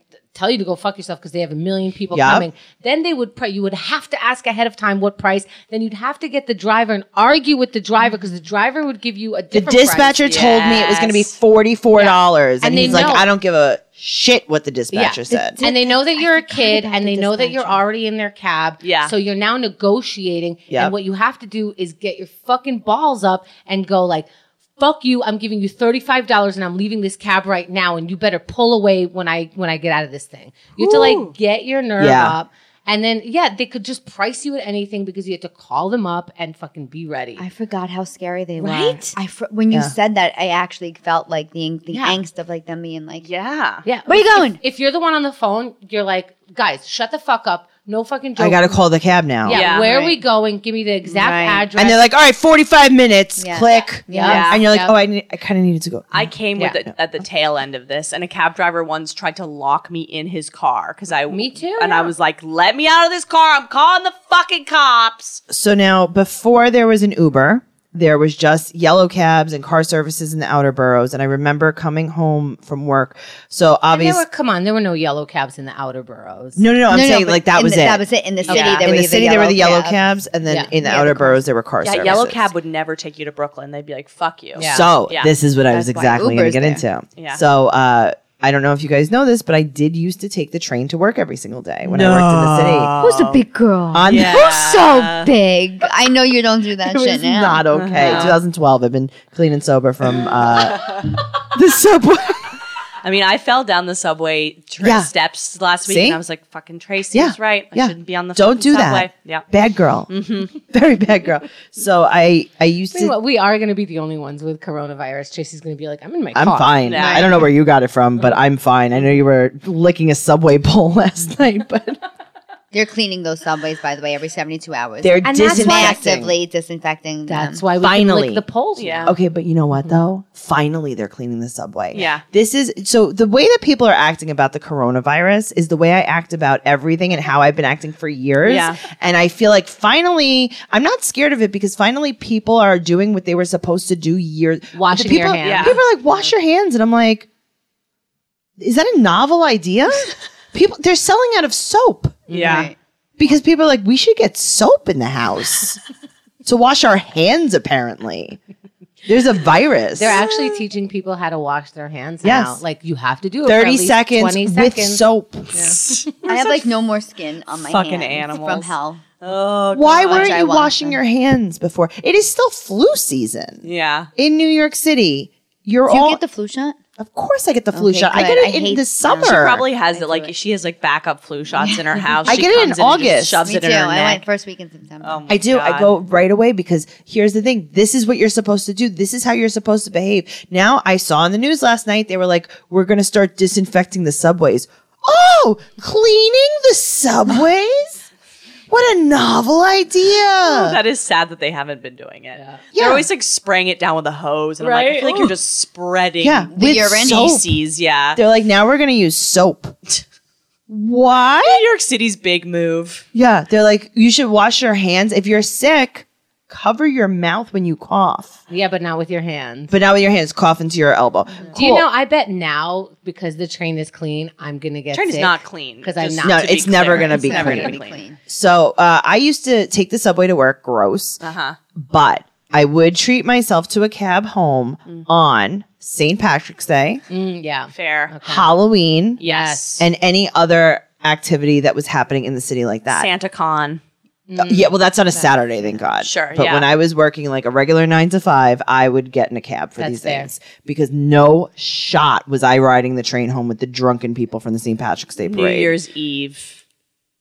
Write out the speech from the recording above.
th- Tell you to go fuck yourself because they have a million people Yep. coming. Then they would, pr- you would have to ask ahead of time what price. Then you'd have to get the driver and argue with the driver because the driver would give you a The different price. dispatcher told me it was going to be forty four dollars, and, And they he's like, know. I don't give a shit what the dispatcher said. And they know that you're a kid about and the they know that you're dispatcher. already in their cab. Yeah. So you're now negotiating. Yep. And what you have to do is get your fucking balls up and go like, fuck you. I'm giving you $35 and I'm leaving this cab right now. And you better pull away when I, when I get out of this thing. You have to like get your nerve Yeah. up. And then, yeah, they could just price you at anything because you had to call them up and fucking be ready. I forgot how scary they were. Right? I fr- when you Yeah. said that, I actually felt like the the Yeah. angst of like them being like, Yeah. yeah. Where you If- going? If, you're the one on the phone, you're like, guys, shut the fuck up. No fucking joke. I got to call the cab now. Yeah, Yeah. where are Right. we going? Give me the exact Right. address. And they're like, all right, 45 minutes, Yeah. click. Yeah. Yeah. And you're like, Yeah. oh, I, need, I kind of needed to go. I came with Yeah. it at the tail end of this, and a cab driver once tried to lock me in his car because I Me too, and yeah. I was like, "Let me out of this car! I'm calling the fucking cops!" so now, before there was an Uber, there was just yellow cabs and car services in the outer boroughs. And I remember coming home from work. So there obviously, were, come on, there were no yellow cabs in the outer boroughs. no, no, no, I'm No, no, saying but like that in was the- it. That was it. In the city, Yeah. there In were the city, there were the yellow cabs. cabs, and then Yeah. in the outer boroughs, there were car Yeah, services. yellow cab would never take you to Brooklyn. They'd be like, "Fuck you." Yeah. So Yeah. this is what I was That's why exactly going to Uber's get there. into. Yeah. So uh, I don't know if you guys know this, but I did used to take the train to work every single day when I worked in the city. Who's a big girl? On Yeah. Who's so big? I know you don't do that Uh, It shit was now. not okay. 2012. I've been clean and sober from uh, the subway. I mean, I fell down the subway tra- Yeah. steps last week, See? and I was like, "Fucking Tracy Yeah. was right. I Yeah. shouldn't be on the Don't fucking do subway." that. Yeah. Bad girl. Very bad girl. So I I used to. Meanwhile, we are going to be the only ones with coronavirus. Tracy's going to be like, I'm in my I'm car. fine. Yeah. I don't know where you got it from, but I'm fine. I know you were licking a subway pole last night, but They're cleaning those subways, by the way, every 72 hours. They're And that's why- disinfecting. actively disinfecting That's them. why we Finally. can lick the polls. Yeah. now. Okay, but you know what though? Finally, they're cleaning the subway. Yeah. This is so the way that people are acting about the coronavirus is the way I act about everything and how I've been acting for years. Yeah. And I feel like finally, I'm not scared of it because finally people are doing what they were supposed to do years. Washing people, your hands. Yeah. People are like, wash your hands. And I'm like, is that a novel idea? people, they're selling out of soap Yeah. Right. because people are like, we should get soap in the house to wash our hands. Apparently, there's a virus. They're actually teaching people how to wash their hands Yes. now. Like you have to do it for at thirty least seconds 20 with seconds. soap. I have like no more skin on my fucking hands from animals. hell. Oh, Why God, weren't I you want washing them. your hands before? It is still flu season yeah. in New York City. You're Do you all. get the flu shot? of course, I get the flu Okay, shot. I good. get I it in hate- the yeah. summer. She She probably has I it like do it. she has like backup flu shots in her house. I She get it in comes and just August. shoves Me it too. in her I neck. went first week in September. Oh my I do. I God. go right away because here's the thing. This is what you're supposed to do. This is how you're supposed to behave. Now, I saw in the news last night, they were like, we're going to start disinfecting the subways. Oh, cleaning the subways? what a novel idea. That is sad that they haven't been doing it. Yeah. They're always like spraying it down with a hose, and I'm like, I Right? feel like you're just spreading Yeah, the with urine soap. feces. Yeah, They're like, now we're going to use soap. Why? New York City's big move. Yeah. They're like, you should wash your hands. If you're sick, cover your mouth when you cough. Yeah, but not with your hands. But now with your hands, cough into your elbow. Do you know? I bet now because the train is clean, I'm gonna get Train is sick. not clean 'Cause I'm just not. to No, be it's never clear. gonna It's be never clean. gonna So uh, I used to take the subway to work, gross, Uh-huh. but I would treat myself to a cab home Mm-hmm. on St. Patrick's Day, Mm, yeah. Fair. Halloween, Mm-hmm. Yes. and any other activity that was happening in the city like that. Santa Con. Uh, Yeah, well, that's on a Saturday, thank God. Sure, But yeah. when I was working like a regular nine to five, I would get in a cab for That's these fair. things because no shot was I riding the train home with the drunken people from the St. Patrick's Day New parade. Year's Eve.